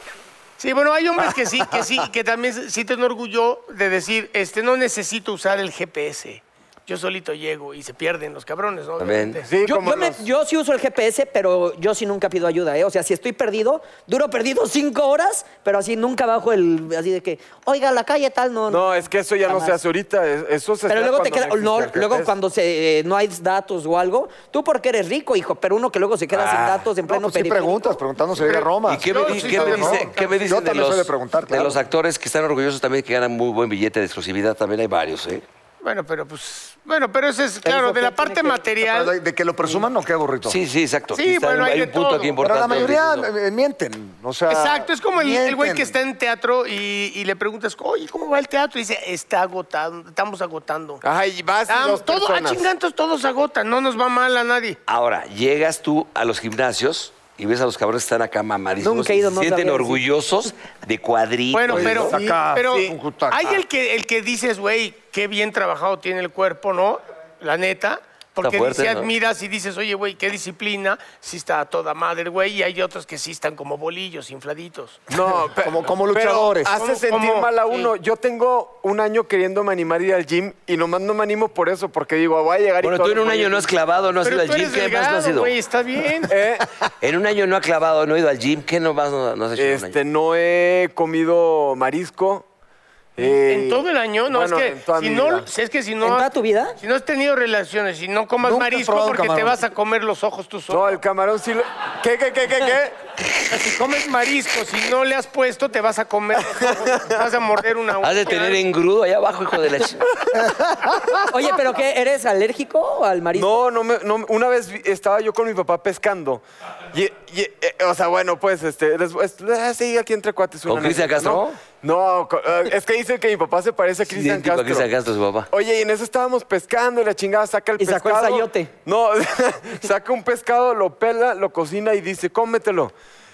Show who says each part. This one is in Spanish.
Speaker 1: Sí, bueno, hay hombres que sí, que sí, que también se- sienten orgullo de decir, este, no necesito usar el GPS. Yo solito llego y se pierden los cabrones, ¿no?
Speaker 2: También.
Speaker 1: Obviamente.
Speaker 3: Sí,
Speaker 4: yo,
Speaker 3: como
Speaker 4: yo me-
Speaker 3: los-
Speaker 4: yo sí uso el GPS, pero yo sí nunca pido ayuda, ¿eh? O sea, si estoy perdido, duro perdido cinco horas, pero así nunca bajo el... Así de que, oiga, la calle tal, no...
Speaker 3: No, es que eso ya no
Speaker 4: Jamás.
Speaker 3: se hace ahorita. es- Eso se
Speaker 4: Pero
Speaker 3: hacía
Speaker 4: luego te
Speaker 3: cuando
Speaker 4: queda,
Speaker 3: no
Speaker 4: no,
Speaker 3: existía el
Speaker 4: luego
Speaker 3: GPS.
Speaker 4: cuando se, eh, no hay datos o algo, tú porque eres rico, hijo, pero uno que luego se queda
Speaker 3: Ah,
Speaker 4: sin datos en
Speaker 5: No,
Speaker 4: pleno
Speaker 5: pues sí
Speaker 4: periférico.
Speaker 5: preguntas, preguntando si llega a Roma.
Speaker 2: ¿y qué me,
Speaker 1: Yo
Speaker 2: di-
Speaker 1: sí
Speaker 2: qué
Speaker 1: soy
Speaker 2: me
Speaker 1: de
Speaker 2: dice-
Speaker 1: preguntar.
Speaker 2: qué me
Speaker 5: Yo
Speaker 2: dicen de
Speaker 5: también
Speaker 2: los,
Speaker 5: soy de preguntar,
Speaker 2: de
Speaker 5: claro.
Speaker 2: los actores que están orgullosos también que ganan muy buen billete de exclusividad? También hay varios, ¿eh?
Speaker 1: Bueno, pero pues. Bueno, pero eso es,
Speaker 4: Pero
Speaker 1: claro,
Speaker 4: eso
Speaker 1: de
Speaker 4: que
Speaker 1: la parte
Speaker 4: tiene que-
Speaker 5: Pero
Speaker 1: material.
Speaker 5: ¿De de que lo presuman o qué, burrito?
Speaker 2: Sí, sí, exacto.
Speaker 1: Sí,
Speaker 2: Aquí está
Speaker 1: bueno,
Speaker 2: un-
Speaker 1: hay
Speaker 2: hay
Speaker 1: de
Speaker 2: un punto
Speaker 1: todo.
Speaker 2: aquí
Speaker 1: Pero
Speaker 5: Pero
Speaker 2: importante.
Speaker 5: la
Speaker 2: donde
Speaker 5: mayoría
Speaker 2: dices,
Speaker 5: eh, mienten. O sea,
Speaker 1: Exacto, es como el, el güey que está
Speaker 5: mienten.
Speaker 1: en teatro y, y le preguntas, oye, ¿cómo va el teatro? Y dice, está agotado, estamos agotando.
Speaker 3: Ay, vas y
Speaker 1: Ah,
Speaker 3: dos
Speaker 1: todo, a
Speaker 3: personas.
Speaker 1: chingantos todos agotan, no nos va mal a nadie.
Speaker 2: Ahora, llegas tú a los gimnasios y ves a los cabrones que están acá mamadísimos.
Speaker 4: Nunca he
Speaker 2: y
Speaker 4: ido,
Speaker 2: se
Speaker 4: no
Speaker 2: sienten
Speaker 4: sabía, sí.
Speaker 2: orgullosos de cuadritos.
Speaker 1: Bueno,
Speaker 3: pues
Speaker 2: de
Speaker 1: pero,
Speaker 2: todo.
Speaker 5: Acá,
Speaker 1: pero
Speaker 5: sí. Cúcuta,
Speaker 1: hay
Speaker 5: acá.
Speaker 1: el que, el que dices, güey, qué bien trabajado tiene el cuerpo, ¿no? La neta. Porque
Speaker 2: fuerte,
Speaker 1: si
Speaker 2: ¿no?
Speaker 1: admiras y dices, oye, güey, qué disciplina, sí está a toda madre, güey, y hay otros que sí están como bolillos, infladitos.
Speaker 3: No, pe-
Speaker 5: Como- como
Speaker 3: pero
Speaker 5: luchadores.
Speaker 3: hace
Speaker 1: Como-
Speaker 3: sentir
Speaker 1: como-
Speaker 3: mal a uno. Yo tengo un año queriéndome animar a ir al gym y nomás no me animo por eso, porque digo, "Ah, voy a llegar y
Speaker 2: Bueno, tú
Speaker 3: todo
Speaker 2: en un
Speaker 3: el
Speaker 2: año
Speaker 3: mundo-
Speaker 2: no has clavado, no has
Speaker 1: Pero
Speaker 2: ido al
Speaker 1: tú
Speaker 2: gym,
Speaker 1: eres
Speaker 2: ¿qué más no has
Speaker 1: delgado,
Speaker 2: ido?
Speaker 1: güey, está bien.
Speaker 3: Eh,
Speaker 2: En un año no ha clavado, no he ido al gym, ¿qué no más no, no has hecho en un año?
Speaker 3: este, no he comido marisco. eh,
Speaker 1: En todo el año, no,
Speaker 3: bueno,
Speaker 1: es
Speaker 3: en
Speaker 1: que
Speaker 3: toda
Speaker 1: si
Speaker 3: mi
Speaker 1: no,
Speaker 3: vida.
Speaker 1: si es que si no
Speaker 4: ¿En toda
Speaker 1: has,
Speaker 4: tu vida?
Speaker 1: si no has tenido relaciones, si no comas
Speaker 5: Nunca has
Speaker 1: marisco
Speaker 5: probado un
Speaker 1: porque te
Speaker 5: camarón.
Speaker 1: vas a comer los ojos tú solo.
Speaker 3: No, el camarón sí lo... ¿Qué, qué, qué, qué, qué?
Speaker 1: Si comes marisco, si no le has puesto, te vas a comer los ojos, te vas a morder una
Speaker 2: Has de
Speaker 1: uña.
Speaker 2: tener engrudo allá abajo, hijo de la ch-
Speaker 4: Oye, ¿pero qué? ¿Eres alérgico al marisco?
Speaker 3: No, no, me- no, una vez vi- estaba yo con mi papá pescando. Y, y, eh, o sea, bueno, pues, este, les- es- ah, sí, aquí entre cuates. una
Speaker 2: ¿Con Cristian
Speaker 3: anécdota,
Speaker 2: Castro?
Speaker 3: No, no, co- eh, es que dicen que mi papá se parece a Cristian
Speaker 2: Idéntico a
Speaker 3: Castro.
Speaker 2: Cristian Castro, su papá.
Speaker 3: Oye, y en eso estábamos pescando y la chingada saca el
Speaker 4: Y
Speaker 3: pescado.
Speaker 4: sacó el sayote.
Speaker 3: No, saca un pescado, lo pela, lo cocina y dice, cómetelo.